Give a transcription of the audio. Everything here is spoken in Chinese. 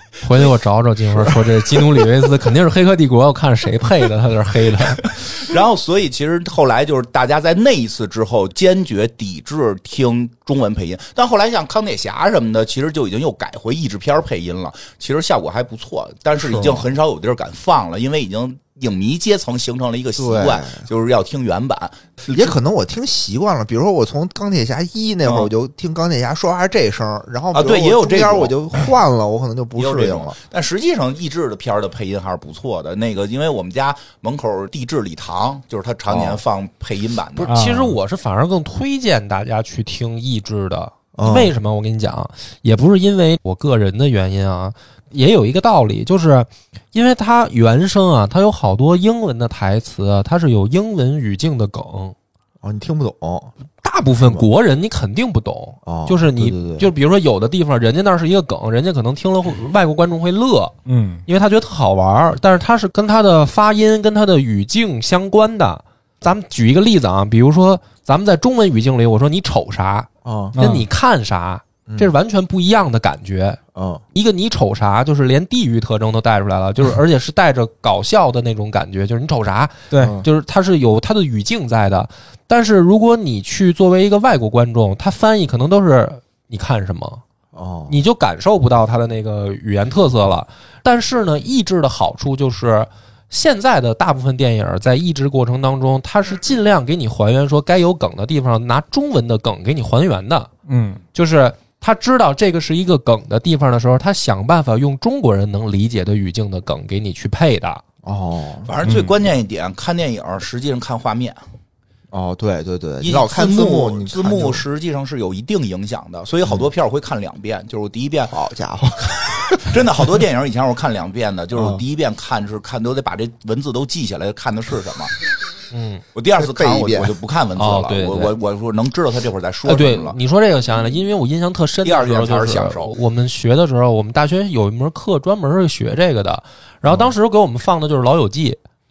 回去我找找金花说这基努里维斯肯定是《黑客帝国》，我看谁配的，他就是黑的。 然后，所以其实后来就是大家在那一次之后，坚决抵制听中文配音。但后来像钢铁侠什么的，其实就已经又改回译制片配音了，其实效果还不错，但是已经很少有地儿敢放了，因为已经影迷阶层形成了一个习惯，就是要听原版。也可能我听习惯了，比如说我从钢铁侠一那会儿嗯我就听钢铁侠说话是这声儿，然后啊比如对也有这我中种间我就换了，我可能就不也有适这应种了。但实际上，译制的片儿的配音还是不错的。那个，因为我们家门口地质礼堂，就是他常年放配音版的。 不是，啊其实我是反而更推荐大家去听译制的。嗯为什么？我跟你讲，也不是因为我个人的原因啊，也有一个道理，就是因为它原声啊，它有好多英文的台词，啊它是有英文语境的梗，哦，你听不懂大部分国人你肯定不懂。哦，就是你，对对对就比如说有的地方，人家那儿是一个梗，人家可能听了会外国观众会乐，嗯因为他觉得特好玩儿，但是它是跟它的发音、跟它的语境相关的。咱们举一个例子啊，比如说咱们在中文语境里，我说你瞅啥，啊，嗯跟你看啥，嗯这是完全不一样的感觉。嗯一个你瞅啥，就是连地域特征都带出来了，就是而且是带着搞笑的那种感觉，就是你瞅啥，对嗯就是它是有它的语境在的。但是如果你去作为一个外国观众，他翻译可能都是你看什么，哦，你就感受不到它的那个语言特色了。但是呢，译制的好处就是，现在的大部分电影在译制过程当中，它是尽量给你还原说该有梗的地方，拿中文的梗给你还原的。嗯就是他知道这个是一个梗的地方的时候，他想办法用中国人能理解的语境的梗给你去配的。哦反正最关键一点，看电影实际上看画面，哦，对对对，你因老看字幕，你字看就嗯幕实际上是有一定影响的，所以好多片儿我会看两遍。就是我第一遍，好家伙，真的好多电影以前我看两遍的，就是我嗯第一遍看是看都得把这文字都记下来，看的是什么。嗯，我第二次看背一我遍我就不看文字了，哦对对我对我我说能知道他这会儿在说哎，对什么了。你说这个想起来，因为我印象特深第二的时候遍才就是是享受我们学的时候，我们大学有一门课专门是学这个的，然后当时给我们放的就是《老友记》。